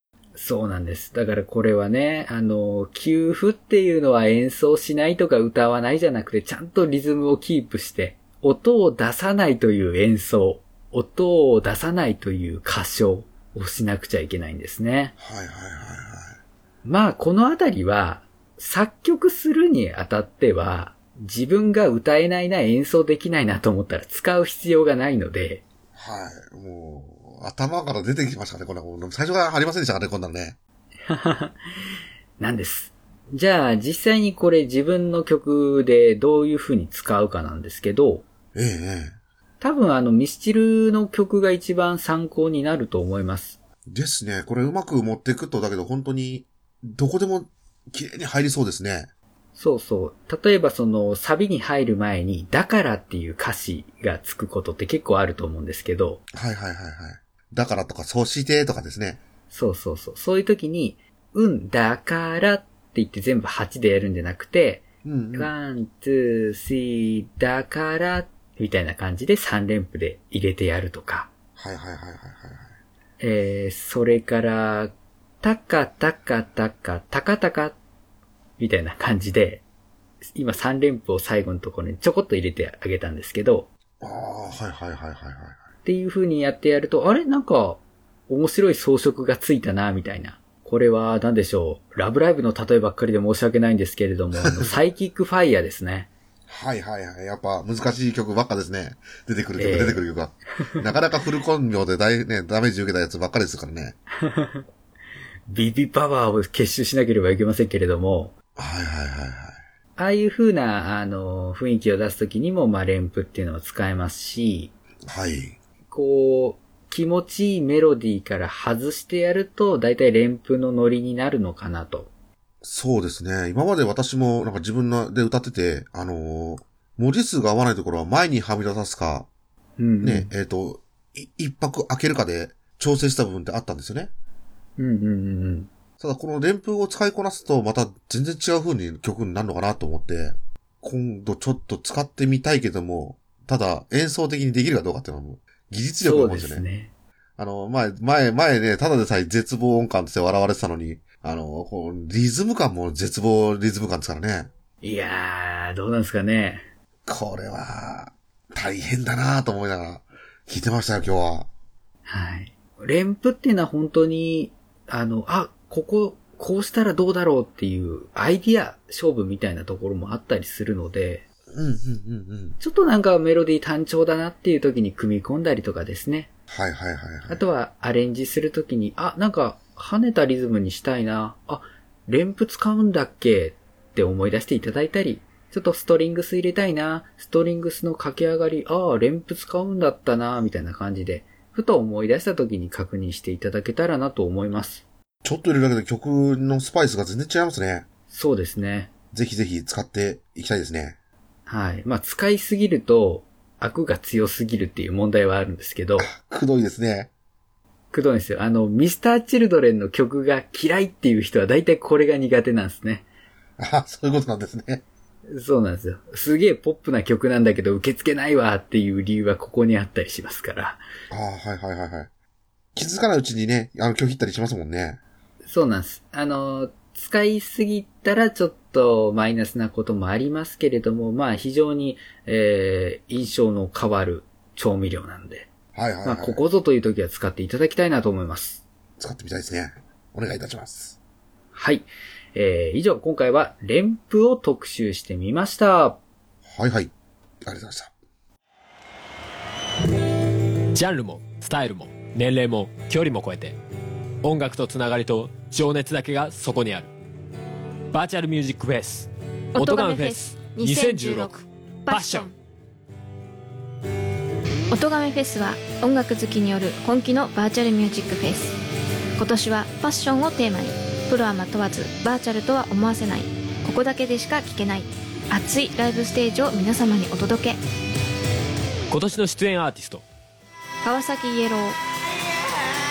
そうなんです。だからこれはね、あの、休符っていうのは演奏しないとか歌わないじゃなくて、ちゃんとリズムをキープして、音を出さないという演奏、音を出さないという歌唱をしなくちゃいけないんですね。はいはいはいはい。まあ、このあたりは、作曲するにあたっては、自分が歌えないな、演奏できないなと思ったら使う必要がないので、はい。もう、頭から出てきましたね、こんなもん。最初からありませんでしたからね、こんなのね。なんです。じゃあ実際にこれ自分の曲でどういう風に使うかなんですけど、ええ、え多分あのミスチルの曲が一番参考になると思います。え。ですね。これうまく持っていくと、だけど本当に、どこでも綺麗に入りそうですね。そうそう。例えばそのサビに入る前に、だからっていう歌詞がつくことって結構あると思うんですけど、はいはいはいはい。だからとか、そうしてとかですね。そうそうそう。そういう時に、うん、だからって言って全部8でやるんじゃなくて、うん、うん。はワン、ツー、スリー、だから、みたいな感じで3連符で入れてやるとか、いはいはいはいはいはい。えー、それから、たかたかたか、たかたか、みたいな感じで、今3連符を最後のところにちょこっと入れてあげたんですけど、ああ、はいはいはいはいはい。っていう風にやってやると、あれなんか、面白い装飾がついたな、みたいな。これは何でしょう。ラブライブの例えばっかりで申し訳ないんですけれども、あのサイキックファイヤーですね。はいはいはい。やっぱ難しい曲ばっかですね。出てくる曲、ええ出てくる曲が。なかなかフルコンビで大、ね、ダメージ受けたやつばっかりですからね。ビビパワーを結集しなければいけませんけれども、はいはいはいはい。ああいう風な、あの、雰囲気を出すときにも、まあ、連符っていうのを使えますし、はい。こう、気持ちいいメロディーから外してやると、だいたい連符のノリになるのかなと。そうですね。今まで私もなんか自分ので歌ってて、あのー文字数が合わないところは前にはみ出さすか、うん、うん。ね、えっ、と、い一泊開けるかで調整した部分ってあったんですよね。うんうんうんうん。ただこの連符を使いこなすとまた全然違う風に曲になるのかなと思って、今度ちょっと使ってみたいけども、ただ演奏的にできるかどうかっていうのはもう技術力そのうもんでですよすね。ね。あの、前、前、前ね、ただでさえ絶望音感として笑われてたのに、あの、こうリズム感も絶望リズム感ですからね。いやー、どうなんですかね。これは、大変だなと思いながら、聞いてましたよ、今日は。はい。連符っていうのは本当に、あの、あ、ここ、こうしたらどうだろうっていうアイディア勝負みたいなところもあったりするので、うん、うん、うん、うん。ちょっとなんかメロディー単調だなっていう時に組み込んだりとかですね。はい、はい、はい、はい。あとはアレンジするときに、あ、なんか跳ねたリズムにしたいな。あ、連符使うんだっけって思い出していただいたり、ちょっとストリングス入れたいな。ストリングスの駆け上がり、ああ、連符使うんだったな、みたいな感じで、ふと思い出したときに確認していただけたらなと思います。ちょっと入れるだけで曲のスパイスが全然違いますね。そうですね。ぜひぜひ使っていきたいですね。はい。まあ、使いすぎると、悪が強すぎるっていう問題はあるんですけど、くどいですね。くどいんですよ。あの、ミスターチルドレンの曲が嫌いっていう人は大体これが苦手なんですね。あそういうことなんですね。そうなんですよ。すげえポップな曲なんだけど受け付けないわっていう理由はここにあったりしますから。ああ、はいはいはいはい。気づかないうちにね、あの、拒否ったりしますもんね。そうなんです。あの、使いすぎたらちょっとマイナスなこともありますけれども、まあ非常に、えー印象の変わる調味料なんで、はいはい、はい。まあここぞという時は使っていただきたいなと思います。使ってみたいですね。お願いいたします。はい。えー以上、今回は連符を特集してみました。はいはい。ありがとうございました。ジャンルもスタイルも年齢も距離も超えて音楽とつながりと情熱だけがそこにあるバーチャルミュージックフェス音ガンフェス2016パッション音ガメフェスは音楽好きによる本気のバーチャルミュージックフェス今年はパッションをテーマにプロアマ問わずバーチャルとは思わせないここだけでしか聴けない熱いライブステージを皆様にお届け今年の出演アーティスト川崎イエロー